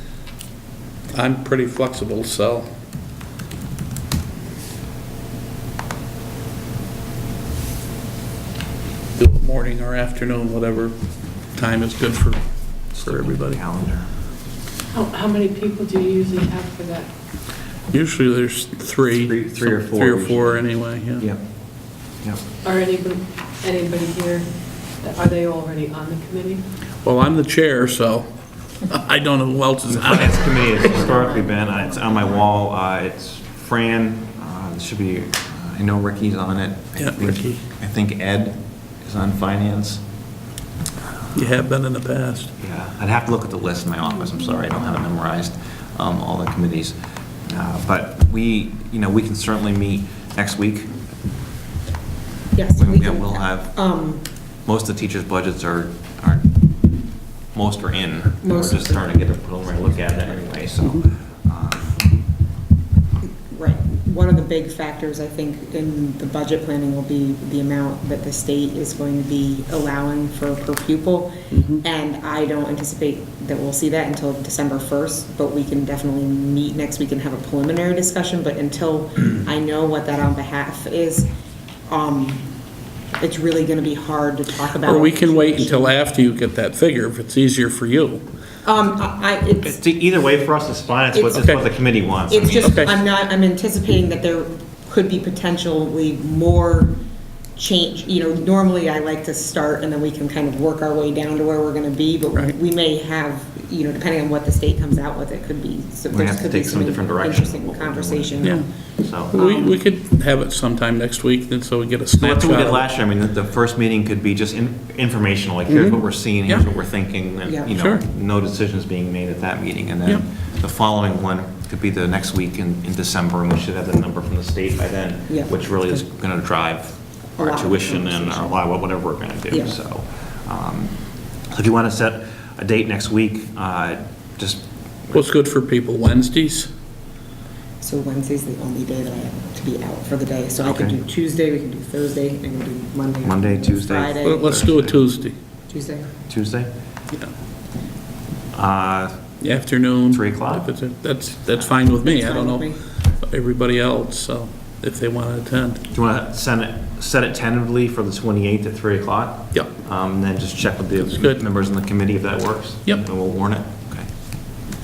I'm pretty flexible, so do it morning or afternoon, whatever time is good for, for everybody. Calendar. How, how many people do you usually have for that? Usually there's three. Three- three or four Three or usually. four anyway, yeah. Yep. Yep. Are anybody, anybody here, are they already on the committee? Well, I'm the chair, so I don't know who else is on it. Finance committee has historically been, uh, it's on my wall, uh, it's Fran, uh, it should be, uh, I know Ricky's on it. I Yeah, think- Ricky. I think Ed is on finance. You have been in the past. Yeah, I'd have to look at the list in my office, I'm sorry, I don't have it memorized, um, all the committees. Uh, But we, you know, we can certainly meet next week. Yes, When we we can. will have- Um, Most of the teachers' budgets are, are, most are in. We're Most of just them. Mm-hmm. starting to get a preliminary look at it anyway, so. um, right, one of the big factors, I think, in the budget planning will be the amount that the state is going to be allowing for per pupil. Mm-hmm. And I don't anticipate that we'll see that until December first, but we can definitely meet next week and have a preliminary discussion, but until I know what that on behalf is, um, it's really gonna be hard to talk about. Or we can wait until after you get that figure, if it's easier for you. Um, I, I- it's. It's, either way, for us, it's fine, it's what, it's It's- what the committee wants. I It's mean, just, Okay. I'm not, I'm anticipating that there could be potentially more change, you know, normally I like to start and then we can kind of work our way down to where we're gonna be, but Right. we may have, you know, depending on what the state comes out with, it could be, so We have there to could be take some some different direction. interesting conversation. Um, Yeah. So, We, we could have it sometime next week, then so we get a so that's snapshot. what we did last year, I mean, the, the first meeting could be just in- informational, like, here's what we're seeing, here's Mm-hmm. Yeah. what we're thinking, Yeah. and, you know, Sure. no decisions being made at that meeting, and Yeah. then the following one could be the next week in, in December, and we should have the number from the state by then, Yeah. which really is gonna drive A lot our of tuition and our, conversation. li- whatever we're gonna do, Yeah. so. um, So if you wanna set a date next week, uh, just, What's good for people, Wednesdays? So Wednesday's the only day that I have to be out for the day, so I can Okay. do Tuesday, we can do Thursday, I can do Monday. Monday, Tuesday. Well, Friday, Let's do a Tuesday, Tuesday. Tuesday, yeah. uh, The afternoon. Three o'clock? If it's- That's, that's fine with me, I That's don't fine know with everybody else, so, if they want to attend. Do you want to send it, set it tentatively for the 28th at 3 o'clock? Yep. Um, And then just check with That's the good. members in the committee if that works? Yep. And we'll warn it? Okay.